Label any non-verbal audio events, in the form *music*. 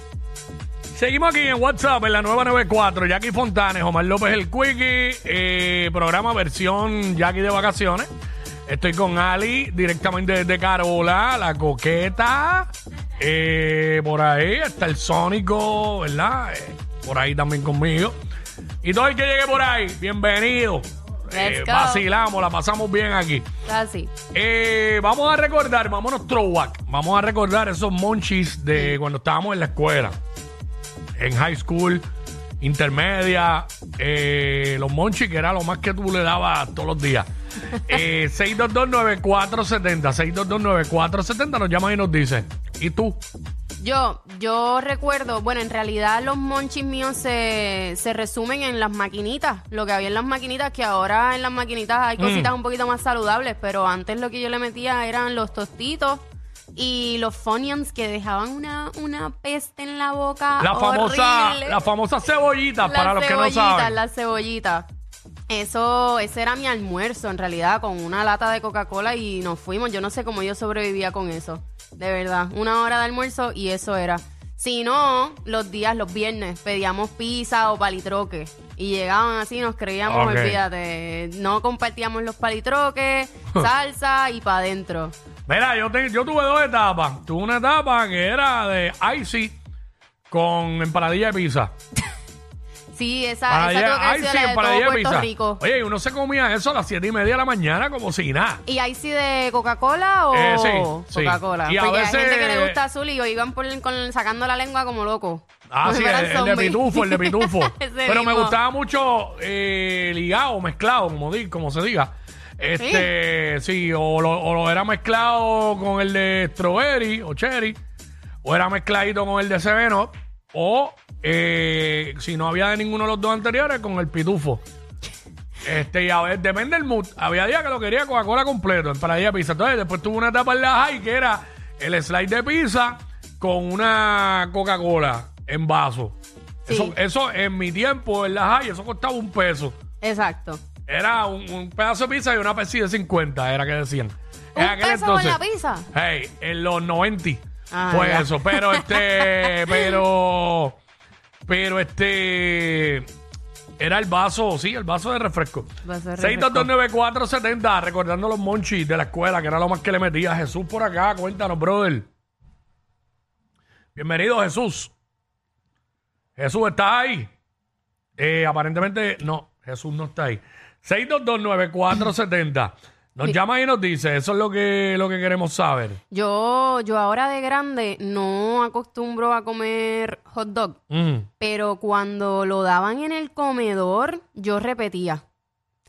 Seguimos aquí en WhatsApp en la nueva 94. Jackie Fontanes, Omar López el Quickie, eh, programa versión Jackie de vacaciones. Estoy con Ali directamente desde Carola, la coqueta. eh, por ahí está el Sónico, ¿verdad? Eh, por ahí también conmigo. Y todo el que llegue por ahí, bienvenido. Eh, Let's go. vacilamos, la pasamos bien aquí. Casi. Eh, vamos a recordar, vámonos throwback. Vamos a recordar esos monchis de cuando estábamos en la escuela. En high school, intermedia, eh, los monchis que era lo más que tú le dabas todos los días. Eh, 6229470, 6229470 nos llaman y nos dicen. ¿Y tú? Yo, yo recuerdo, bueno, en realidad los monchis míos se, se resumen en las maquinitas, lo que había en las maquinitas, que ahora en las maquinitas hay Mm. cositas un poquito más saludables, pero antes lo que yo le metía eran los tostitos y los funions que dejaban una, una peste en la boca. La famosa, Ah, horrible. la famosa cebollita, Las para los que no cebollitas, saben. Las cebollitas. Eso, ese era mi almuerzo en realidad, con una lata de Coca-Cola y nos fuimos. Yo no sé cómo yo sobrevivía con eso. De verdad, una hora de almuerzo y eso era. Si no, los días, los viernes, pedíamos pizza o palitroque. Y llegaban así, nos creíamos, Ok. olvídate. No compartíamos los *laughs* palitroques, salsa y pa' adentro. Mira, yo, te- yo tuve dos etapas. Tuve una etapa que era de icy con empanadilla de pizza. Sí, esa, esa creo que Empanadilla, ha icy, sido la de todo empanadilla de Puerto pizza. Rico. Oye, y uno se comía eso a las siete y media de la mañana como si nada. ¿Y ahí sí de Coca-Cola o Eh, sí, sí. Coca-Cola? Y a Porque veces- hay gente que le gusta azul y iban por, con, sacando la lengua como loco. Ah, Como sí, si fueran el, el de Pues zombies. pitufo, el de pitufo. *laughs* Ese Pero me mismo. gustaba mucho eh, ligado, mezclado, como, di- como se diga. Este, sí, o, lo, o lo era mezclado con el de strawberry o cherry, o era mezcladito con el de seveno, o eh, si no había de ninguno de los dos anteriores, con el pitufo. Este, y a ver, depende del mood. Había días que lo quería Coca-Cola completo, en paradilla pizza. Entonces, después tuve una etapa en la high que era el slide de pizza con una Coca-Cola en vaso. Sí. Eso, eso en mi tiempo en la high, eso costaba un peso. Exacto. Era un, un pedazo de pizza y una Pepsi de 50, era que decían. En ¿Un aquel peso con la pizza? Hey, en los 90. Ah, fue ya. eso. Pero *laughs* este, pero, pero este, era el vaso, sí, el vaso de refresco. Vaso de refresco. 6229470, recordando los monchis de la escuela, que era lo más que le metía. Jesús por acá, cuéntanos, brother. Bienvenido, Jesús. Jesús está ahí. Eh, aparentemente, no, Jesús no está ahí. 6229470. Nos llama y nos dice, eso es lo que, lo que queremos saber. Yo, yo ahora de grande no acostumbro a comer hot dog, Mm. pero cuando lo daban en el comedor, yo repetía.